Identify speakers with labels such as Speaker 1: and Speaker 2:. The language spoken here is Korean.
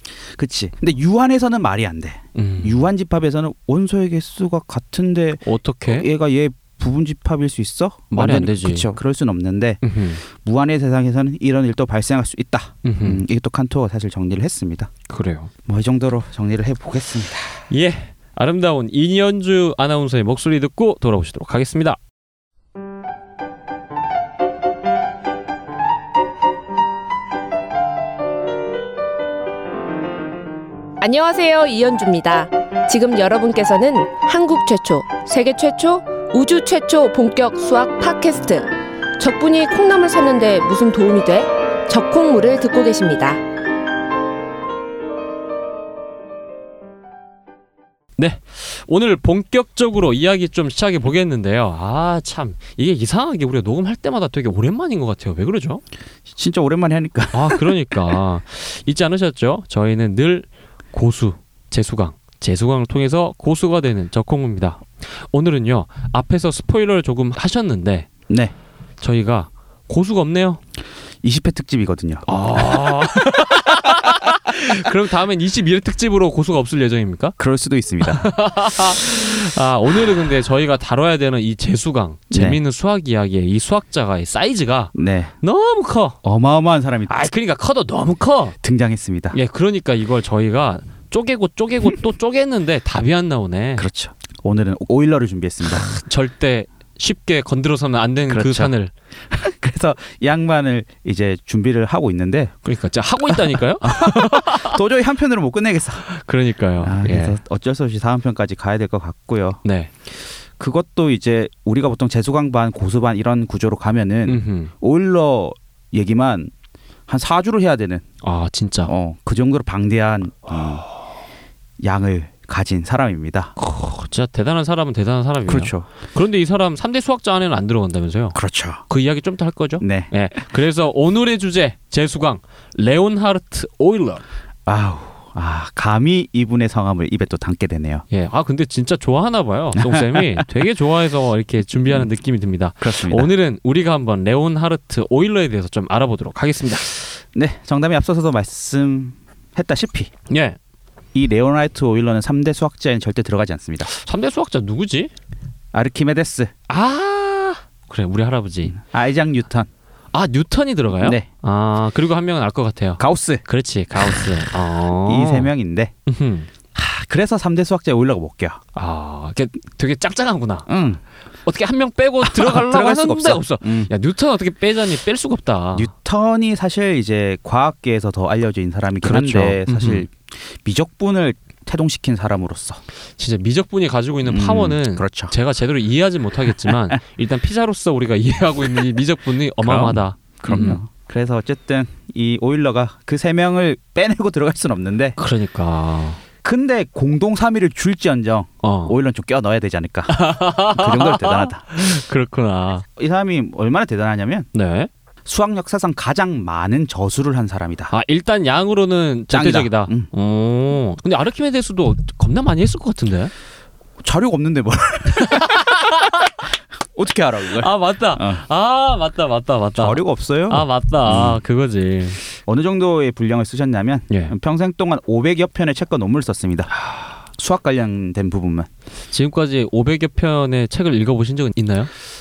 Speaker 1: 그치. 근데 유한에서는 말이 안 돼.
Speaker 2: 음,
Speaker 1: 유한 집합에서는 원소의 개수가 같은데
Speaker 2: 어떻게?
Speaker 1: 얘가 얘 부분 집합일 수 있어?
Speaker 2: 말이 안
Speaker 1: 완전히-
Speaker 2: 되지.
Speaker 1: 그쵸. 그럴 순 없는데
Speaker 2: 음흠,
Speaker 1: 무한의 세상에서는 이런 일도 발생할 수 있다.
Speaker 2: 음흠.
Speaker 1: 음, 이게 또 칸토가 사실 정리를 했습니다.
Speaker 2: 그래요.
Speaker 1: 뭐 이 정도로 정리를 해보겠습니다.
Speaker 2: 예, 아름다운 이현주 아나운서의 목소리 듣고 돌아오시도록 하겠습니다.
Speaker 3: 안녕하세요. 이현주입니다. 지금 여러분께서는 한국 최초, 세계 최초, 우주 최초 본격 수학 팟캐스트. 적분이 콩나물 샀는데 무슨 도움이 돼? 적콩물을 듣고 계십니다.
Speaker 2: 오늘 본격적으로 이야기 좀 시작해 보겠는데요. 아, 참. 이게 이상하게 우리가 녹음할 때마다 되게 오랜만인 것 같아요. 왜 그러죠?
Speaker 1: 진짜 오랜만에 하니까
Speaker 2: 아, 그러니까. 잊지 않으셨죠? 저희는 늘 고수, 재수강, 재수강을 통해서 고수가 되는 적콩입니다. 오늘은요, 앞에서 스포일러를 조금 하셨는데,
Speaker 1: 네
Speaker 2: 저희가 고수가 없네요.
Speaker 1: 20회 특집이거든요.
Speaker 2: 아. 그럼 다음엔 21 특집으로 고수가 없을 예정입니까?
Speaker 1: 그럴 수도 있습니다.
Speaker 2: 아, 오늘은 근데 저희가 다뤄야 되는 이 재수강, 재미있는 수학 이야기에 이 수학자가 이 사이즈가
Speaker 1: 네
Speaker 2: 너무 커.
Speaker 1: 어마어마한 사람이
Speaker 2: 아, 그러니까 커도 너무 커.
Speaker 1: 등장했습니다.
Speaker 2: 예, 그러니까 이걸 저희가 쪼개고 쪼개고 또 쪼갰는데 답이 안 나오네.
Speaker 1: 그렇죠. 아, 오늘은 오일러를 준비했습니다.
Speaker 2: 절대 쉽게 건드려서는 안 되는 그렇죠. 그
Speaker 1: 그렇죠.
Speaker 2: 산을.
Speaker 1: 그래서 이 양반을 이제 준비를 하고 있는데
Speaker 2: 그러니까 진짜 하고 있다니까요.
Speaker 1: 도저히 한 편으로 못 끝내겠어.
Speaker 2: 그러니까요.
Speaker 1: 아,
Speaker 2: 예.
Speaker 1: 그래서 어쩔 수 없이 다음 편까지 가야 될 것 같고요.
Speaker 2: 네.
Speaker 1: 그것도 이제 우리가 보통 재수강 반, 고수 반 이런 구조로 가면은
Speaker 2: 음흠.
Speaker 1: 오일러 얘기만 한 4주를 해야 되는
Speaker 2: 아, 진짜.
Speaker 1: 어, 그 정도로 방대한 음, 양을 가진 사람입니다.
Speaker 2: 진짜 대단한 사람은 대단한 사람이에요. 그런데 이 사람 3대 수학자 안에는 안 들어간다면서요?
Speaker 1: 그렇죠.
Speaker 2: 그 이야기 좀 더 할 거죠?
Speaker 1: 네.
Speaker 2: 예. 그래서 오늘의 주제 재수강 레온하르트 오일러.
Speaker 1: 아우. 아, 감히 이분의 성함을 입에 또 담게 되네요.
Speaker 2: 예. 아 근데 진짜 좋아하나 봐요. 송쌤이 되게 좋아해서 이렇게 준비하는 느낌이 듭니다.
Speaker 1: 그렇습니다.
Speaker 2: 오늘은 우리가 한번 레온하르트 오일러에 대해서 좀 알아보도록 하겠습니다.
Speaker 1: 네, 정답이 앞서서도 말씀했다시피
Speaker 2: 예.
Speaker 1: 이 레오나이트 오일러는 3대 수학자에는 절대 들어가지 않습니다.
Speaker 2: 3대 수학자 누구지?
Speaker 1: 아르키메데스,
Speaker 2: 아. 그래. 우리 할아버지.
Speaker 1: 아이작 뉴턴,
Speaker 2: 아, 뉴턴이 들어가요?
Speaker 1: 네,
Speaker 2: 아, 그리고 한 명은 알 것 같아요.
Speaker 1: 가우스
Speaker 2: 그렇지. 가우스. 어.
Speaker 1: 이 세 명인데
Speaker 2: 음흠.
Speaker 1: 아, 그래서 3대 수학자에 오일러가 못 껴.
Speaker 2: 아, 이게 되게 짝짝한구나.
Speaker 1: 응,
Speaker 2: 어떻게 한 명 빼고 아, 들어가려고
Speaker 1: 들어갈 수가
Speaker 2: 하는데
Speaker 1: 없어.
Speaker 2: 없어.
Speaker 1: 음.
Speaker 2: 야 뉴턴 어떻게 빼자니 뺄 수가 없다.
Speaker 1: 뉴턴이 사실 이제 과학계에서 더 알려진 사람이긴
Speaker 2: 그렇죠.
Speaker 1: 한데 사실
Speaker 2: 음흠.
Speaker 1: 미적분을 태동시킨 사람으로서
Speaker 2: 진짜 미적분이 가지고 있는
Speaker 1: 음,
Speaker 2: 파워는
Speaker 1: 그렇죠.
Speaker 2: 제가 제대로 이해하지 못하겠지만 일단 피자로서 우리가 이해하고 있는 이 미적분이 어마어마하다.
Speaker 1: 그럼요.
Speaker 2: 음.
Speaker 1: 그래서 어쨌든 이 오일러가 그 세 명을 빼내고 들어갈 순 없는데
Speaker 2: 그러니까
Speaker 1: 근데 공동 3위를 줄지언정
Speaker 2: 어
Speaker 1: 오일러는 좀 껴 넣어야 되지 않을까. 그 정도로 대단하다.
Speaker 2: 그렇구나.
Speaker 1: 이 사람이 얼마나 대단하냐면
Speaker 2: 네.
Speaker 1: 수학 역사상 가장 많은 저수를 한 사람이다.
Speaker 2: 아 일단 양으로는 절대적이다.
Speaker 1: 짱이다. 음.
Speaker 2: 오. 근데 아르키메데스도 겁나 많이 했을 것 같은데.
Speaker 1: 자료가 없는데 뭘? 어떻게 알아 이걸?
Speaker 2: 아 맞다.
Speaker 1: 어.
Speaker 2: 아 맞다 맞다 맞다.
Speaker 1: 자료가 없어요.
Speaker 2: 아 맞다. 아, 그거지.
Speaker 1: 어느 정도의 분량을 쓰셨냐면
Speaker 2: 예.
Speaker 1: 평생 동안 500여 편의 책과 논문을 썼습니다. 수학 관련된 부분만
Speaker 2: 지금까지 500여 편의 책을 읽어보신 적은 있나요?